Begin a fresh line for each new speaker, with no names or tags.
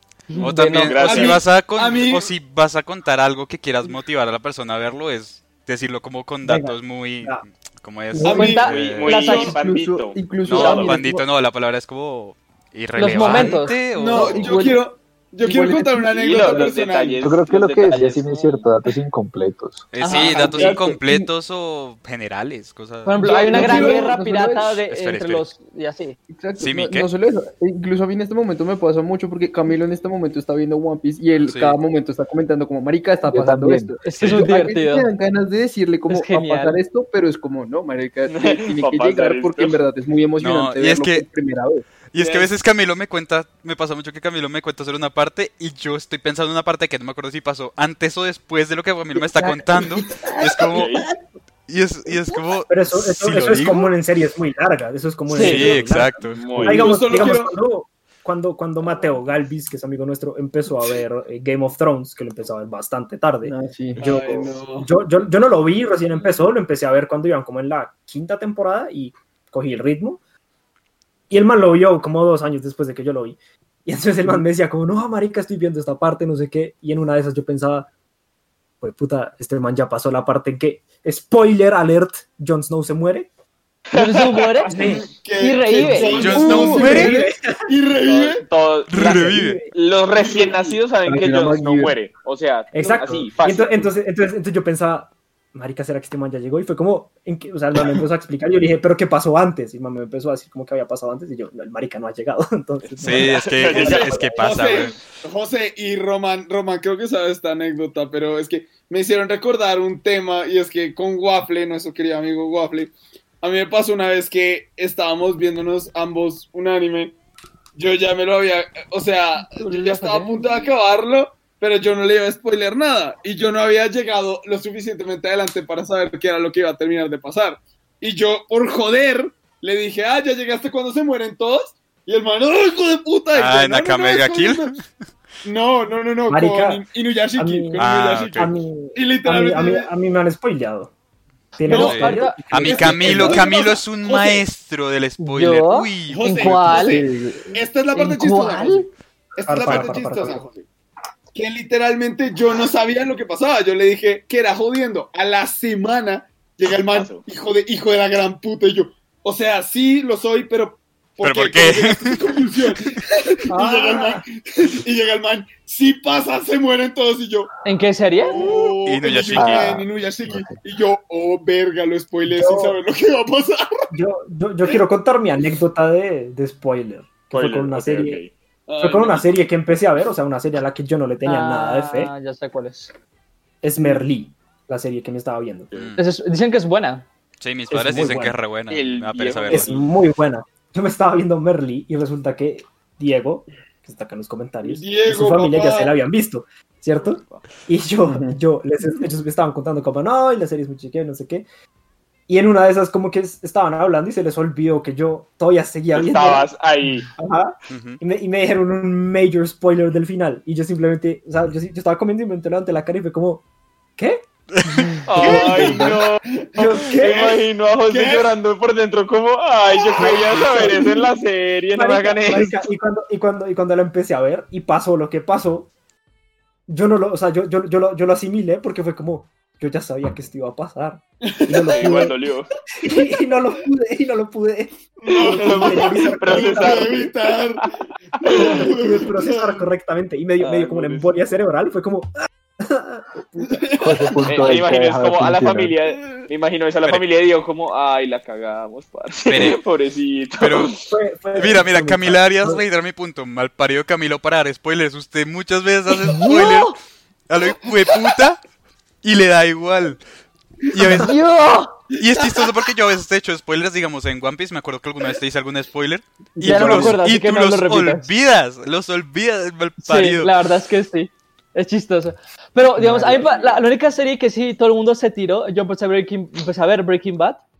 O
de
también, o
no.
gracias.
si, vas a con-
A mí-
o si vas a contar algo que quieras motivar a la persona a verlo, es decirlo como con
Venga,
datos muy...
ya.
¿Cómo es?
A mí-
Cuenta
Eh,
Muy, muy
las acciones.
bandito.
Incluso, incluso
No,
a mí-
bandito no, la palabra es como irrelevante.
momentos.
o-
No,
No,
yo
igual-
quiero, yo quiero
igual-
contar una
y
anécdota
los- los
personal.
detalles.
yo creo que
Los
lo que decía
detalles
sí no es
son-
cierto, datos incompletos.
Eh, sí,
Ajá,
datos
exacto.
incompletos o generales, cosas...
Por ejemplo,
Yo-
hay una
yo
gran
quiero-
guerra
no solo
pirata de,
Espera,
entre
espera.
los. y así.
Exacto,
Sí,
no,
mi, ¿qué?
no solo eso, e incluso a mí en este momento me pasa mucho porque Camilo en este momento está viendo One Piece y él
Sí.
cada momento está comentando como, marica, está
Yo
pasando
también.
esto.
Es que es
Yo-
muy
hay veces
divertido.
Me dan ganas de decirle como,
Es
va a
genial.
pasar esto, pero es como, no, marica,
Va
tiene tiene
a
que
pasar
llegar
esto.
porque en verdad es muy emocionante
No, y es
verlo
que-
por primera vez.
Y es que a
Yes.
veces Camilo me cuenta, me pasa mucho que Camilo me cuenta sobre una parte y yo estoy pensando en una parte que no me acuerdo si pasó antes o después de lo que Camilo me está contando. Y es como, y es, y es como,
pero eso, eso,
si lo
eso es
digo.
común en series muy largas. Eso es común en
Sí,
series muy largas.
exacto.
Muy
Ah, digamos,
Yo solo
digamos,
quiero-
cuando, cuando, cuando Mateo Galvis, que es amigo nuestro, empezó a ver eh, Game of Thrones, que lo empezó a ver bastante tarde.
No, sí.
Yo,
Ay, no.
yo, yo, yo no lo vi, recién empezó, lo empecé a ver cuando iban como en la quinta temporada y cogí el ritmo. Y el man lo vio como dos años después de que yo lo vi. Y entonces el man me decía como, no, marica, estoy viendo esta parte, no sé qué. Y en una de esas yo pensaba, pues puta, este man ya pasó la parte en que, spoiler alert, Jon Snow se muere.
Pero se muere
Que-
y revive.
que-
Jon Snow
Uh,
muere.
Y revive.
Todo- todo- la-
Revive.
los recién nacidos saben que
Revive a
Jon Snow
McGear.
muere. O sea,
Exacto.
así,
Y
fácil.
ento- entonces, entonces, entonces yo pensaba, marica, ¿será que este man ya llegó? Y fue como, ¿en qué? o sea, el man me empezó a explicar y yo le dije, ¿pero qué pasó antes? Y el man me empezó a decir como que había pasado antes y yo, no, el marica no ha llegado. Entonces,
Sí, es que, es, es que pasa,
José,
güey.
José y Román, Román, creo que sabe esta anécdota, pero es que me hicieron recordar un tema y es que con Waffle, nuestro querido amigo Waffle, a mí me pasó una vez que estábamos viéndonos ambos un anime. Yo ya me lo había, o sea, yo ya estaba a punto de acabarlo, pero yo no le iba a spoiler nada y yo no había llegado lo suficientemente adelante para saber qué era lo que iba a terminar de pasar. Y yo, por joder, le dije, ah, ya llegaste cuando se mueren todos. Y el man, ¡oh, hijo de puta! Y yo,
Ah,
"No,
en
no, no,
Akamega
es con
Kill.
Inu- No, no, no, no,
Marica,
con In- Inuyashiki.
a mí-
con
Ah,
Inuyashiki.
ok.
A mí,
Y
a mí,
literalmente.
a mí- a mí me han spoileado. ¿Tiene
No,
un spoiler?
marica,
A mí
Es que-
Camilo,
entonces,
Camilo
pasa,
es un
José,
maestro del spoiler.
¿Yo?
Uy,
José,
¿En cuál?
José, esta es la parte
¿En
chistosa.
cuál?
José. Esta es la
Para,
parte
para, para,
chistosa,
para.
José. Que literalmente yo no sabía lo que pasaba. Yo le dije que era jodiendo. A la semana llega el man,
Paso.
hijo de, hijo de la gran puta. Y yo, o sea, sí lo soy, pero.
¿Pero por qué?
¿Cómo llegaste a esa conclusión?
Ah.
y, llega el man, y llega el man, sí pasa, se mueren todos. Y yo,
¿En qué serie?
oh,
Inuyashiki.
Ah.
en Inuyashiki. Y yo, oh, verga, lo spoileé sin
Yo-
saber lo que va a pasar.
Yo, yo, yo quiero contar mi anécdota de, de spoiler. Que fue con una
ok,
serie.
ok.
Fue con
Ah,
una serie que empecé a ver, o sea, una serie a la que yo no le tenía
Ah,
nada de fe.
ya sé cuál es.
Es Merlí, la serie que me estaba viendo.
Mm.
Esa es- Dicen que es buena.
Sí, mis
es
padres
muy
dicen que
bueno.
es re buena.
El
Me da pereza
viejo
verla.
Es muy buena. Yo me estaba viendo Merlí y resulta que Diego, que está acá en los comentarios, y su
Diego,
familia
papá.
ya se la habían visto, ¿cierto? Y yo, yo, les, ellos me estaban contando como, no, y la serie es muy chiquita, y no sé qué. Y en una de esas como que es- estaban hablando y se les olvidó que yo todavía seguía viendo.
Estabas ahí.
Ajá.
Ujú.
Y me, y me dijeron un major spoiler del final. Y yo simplemente, o sea, yo, sí- yo estaba comiendo y me enteré ante la cara y fue como, ¿qué?
Ay, no.
Yo,
Me
¿qué?
imagino a José
¿Qué?
llorando por dentro como, ay, yo quería saber eso en la serie, no me
Marica,
hagan eso.
marica, y, cuando, y, cuando, y cuando la empecé a ver y pasó lo que pasó, yo no lo, o sea, yo, yo, yo lo, yo lo asimilé porque fue como, yo ya sabía que esto iba a pasar. Y no lo
Sí, Igual
pude,
dolió.
y, no lo pude, y no lo pude,
No,
Lo pude procesar.
pude evitar.
no lo pude procesar correctamente. Y me dio, me dio como una
Ay,
embolia cerebral, fue como,
José
Me,
Pues punto
me
del que ha
imagino es
dejado de
como a la
funcionar.
familia, me imagino es a la
Espere.
familia de Dios como, ay, la cagamos, parce.
Espere.
Pobrecito.
Pero
fue- fue-
mira, mira,
fue-
Camila Arias reiterar mi punto. Mal parido Camilo Parar, spoilers. Usted muchas veces hace spoiler a lo puta y le da igual. Y a veces
¡Yo!
Y es chistoso porque yo a veces he hecho spoilers, digamos, en One Piece. Me acuerdo que alguna vez te hice algún spoiler. Y
Ya
tú
no me
los,
acuerdo, así
y
que
tú
no lo
los
repitas.
olvidas. Los olvidas, mal
Sí,
parido.
la verdad es que sí. Es chistoso. Pero, digamos, a mí pa- la, la única serie que sí todo el mundo se tiró, yo empecé a, Breaking, empecé a ver Breaking Bad
Ah.